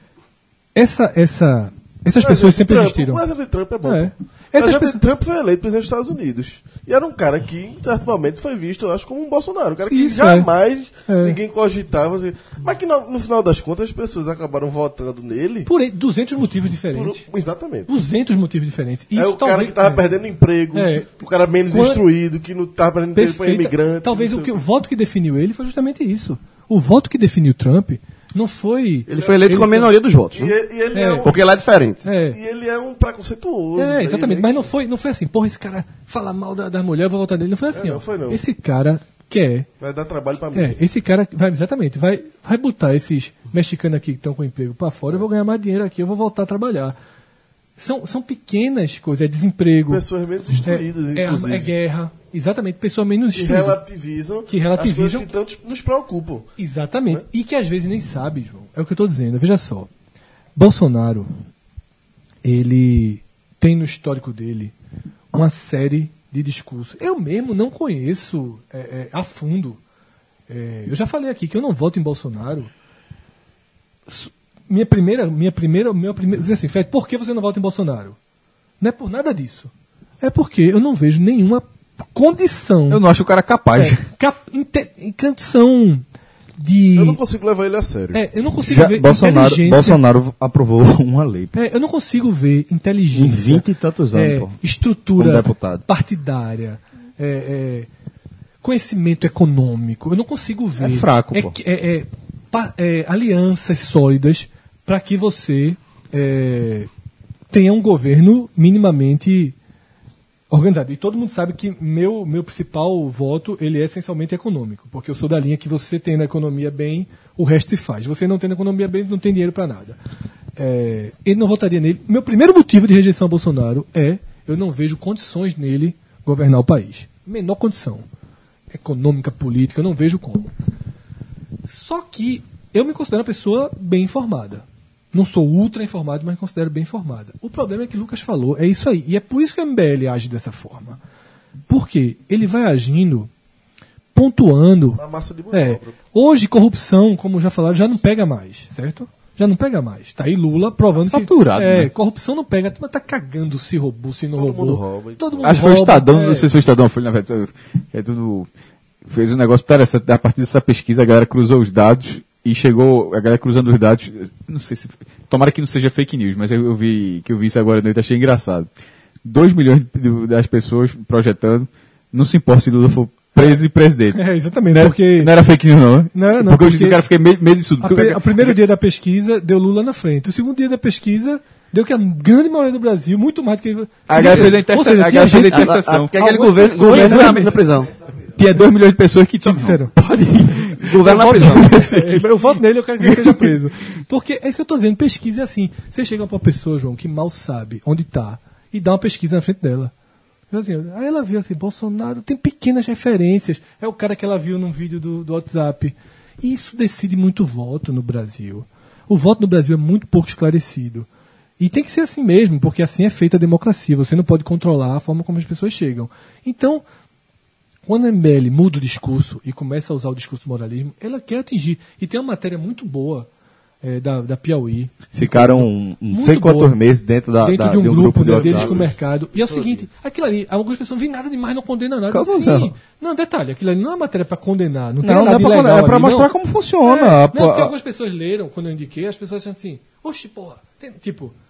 Essa, essa, essas Mas pessoas esse sempre Trump- existiram. Mas ele Trump é bom. É. Mas Essas já- pessoas- Trump foi eleito presidente dos Estados Unidos. E era um cara que, em certo momento, foi visto, eu acho, como um Bolsonaro. Um cara que Isso, jamais é. É. ninguém cogitava. assim. Mas que, no, no final das contas, as pessoas acabaram votando nele. Por aí, 200 motivos diferentes. por- um, exatamente. 200 motivos diferentes. Isso é o cara talvez- que tava é. perdendo emprego, É. o cara menos Quando- instruído, que não tava perdendo emprego pra Perfeita. imigrante. Talvez não o, que, sei o voto que definiu ele foi justamente isso. O voto que definiu Trump Não foi. Ele foi eleito com a foi- minoria dos votos, E, né? e ele é. É. um, Porque lá é diferente. É. e ele é um preconceituoso. É, né? exatamente. Ele- Mas não foi, não foi assim, porra, esse cara fala mal da, da mulher, eu vou votar nele. Não foi assim, É, não ó. foi, não. Esse cara quer. Vai dar trabalho pra mim. É, esse cara vai, exatamente, vai, vai botar esses mexicanos aqui que estão com emprego pra fora, eu vou ganhar mais dinheiro aqui, eu vou voltar a trabalhar. São, são pequenas coisas, é desemprego. Pessoas menos instruídas, é, é, inclusive. é guerra. Exatamente, pessoa menos Que instruída. relativizam, Que relativizam. as coisas que tanto nos preocupam. Exatamente. E que às vezes nem sabe, João. É o que eu tô dizendo. Veja só. Bolsonaro, ele tem no histórico dele uma série de discursos. Eu mesmo não conheço é, é, a fundo. É, eu já falei aqui que eu não voto em Bolsonaro. Su- Minha primeira, minha primeira, meu primeiro, dizer assim, Fred, por que você não vota em Bolsonaro? Não é por nada disso. É porque eu não vejo nenhuma condição Eu não acho o cara capaz. é, cap- inte- canção de. Eu não consigo levar ele a sério. É, eu não consigo Já, ver Bolsonaro, inteligência. Bolsonaro aprovou uma lei. É, eu não consigo ver inteligência. Em vinte e tantos anos, é, pô, estrutura como deputado. partidária. é, é, conhecimento econômico. Eu não consigo ver. É fraco, É pô. que- é- é, pa- é, alianças sólidas para que você é, tenha um governo minimamente organizado. E todo mundo sabe que meu, meu principal voto ele é essencialmente econômico, porque eu sou da linha que você tem na economia bem, o resto se faz. Você não tem na economia bem, não tem dinheiro para nada. É, ele não votaria nele. Meu primeiro motivo de rejeição a Bolsonaro é eu não vejo condições nele governar o país. Menor condição. Econômica, política, eu não vejo como. Só que eu me considero uma pessoa bem informada. Não sou ultra informado, mas me considero bem informada. O problema é que Lucas falou, é isso aí. E é por isso que o MBL age dessa forma. Porque ele vai agindo, pontuando. A massa de manobra. É, hoje, corrupção, como já falaram, já não pega mais, certo? Já não pega mais. Tá aí Lula provando Saturado, que. É, né? corrupção não pega. A turma tá cagando se roubou, se não Todo roubou. mundo rouba. Todo mundo Acho que foi o rouba, Estadão, é. não sei se foi o Estadão, foi na verdade. É tudo. Fez um negócio interessante. A partir dessa pesquisa, a galera cruzou os dados e chegou. A galera cruzando os dados. Não sei se. Tomara que não seja fake news, mas eu, eu vi que eu vi isso agora à noite achei engraçado. 2 milhões de- das pessoas projetando. Não se importa se Lula for preso e presidente. É, exatamente. Não era- porque. né, Não era fake news, não. né? Não era, não, Porque, eu- porque- o cara fiquei meio, meio disso. A pri- O primeiro dia da pesquisa deu Lula na frente. O segundo dia da pesquisa deu que a grande maioria do Brasil, muito mais do que. A galera fez a Ou seja, interseção. A tinha galera fez a gente- interseção. Que é aquele Algumas governo, pessoas- governo da, Exatamente. da prisão. Tinha 2 milhões de pessoas que tinham. Disseram. Pode ir. Governo da prisão. É, eu voto nele, eu quero que ele seja preso. Porque é isso que eu tô dizendo, pesquisa é assim. Você chega pra uma pessoa, João, que mal sabe onde tá, e dá uma pesquisa na frente dela. Eu, assim, aí ela viu assim, Bolsonaro tem pequenas referências. É o cara que ela viu num vídeo do, do WhatsApp. E isso decide muito voto no Brasil. O voto no Brasil é muito pouco esclarecido. E tem que ser assim mesmo, porque assim é feita a democracia. Você não pode controlar a forma como as pessoas chegam. Então, quando a MBL muda o discurso e começa a usar o discurso do moralismo, ela quer atingir. E tem uma matéria muito boa eh, da, da Piauí, Ficaram um- um não Muito sei quantos boa. meses dentro, da, dentro da- de um, grupo, né, de deles com o WhatsApp. mercado. E é o seguinte, aquilo ali, algumas pessoas não vi nada demais, não condena nada. Como Sim. não? Não. detalhe, aquilo ali não é matéria para condenar, não tem Não, não nada é pra, ilegal condenar, é pra ali, mostrar não. como É, funciona. a- não, porque a- algumas pessoas leram quando eu indiquei, as pessoas acham assim, oxe, porra, tem- tipo,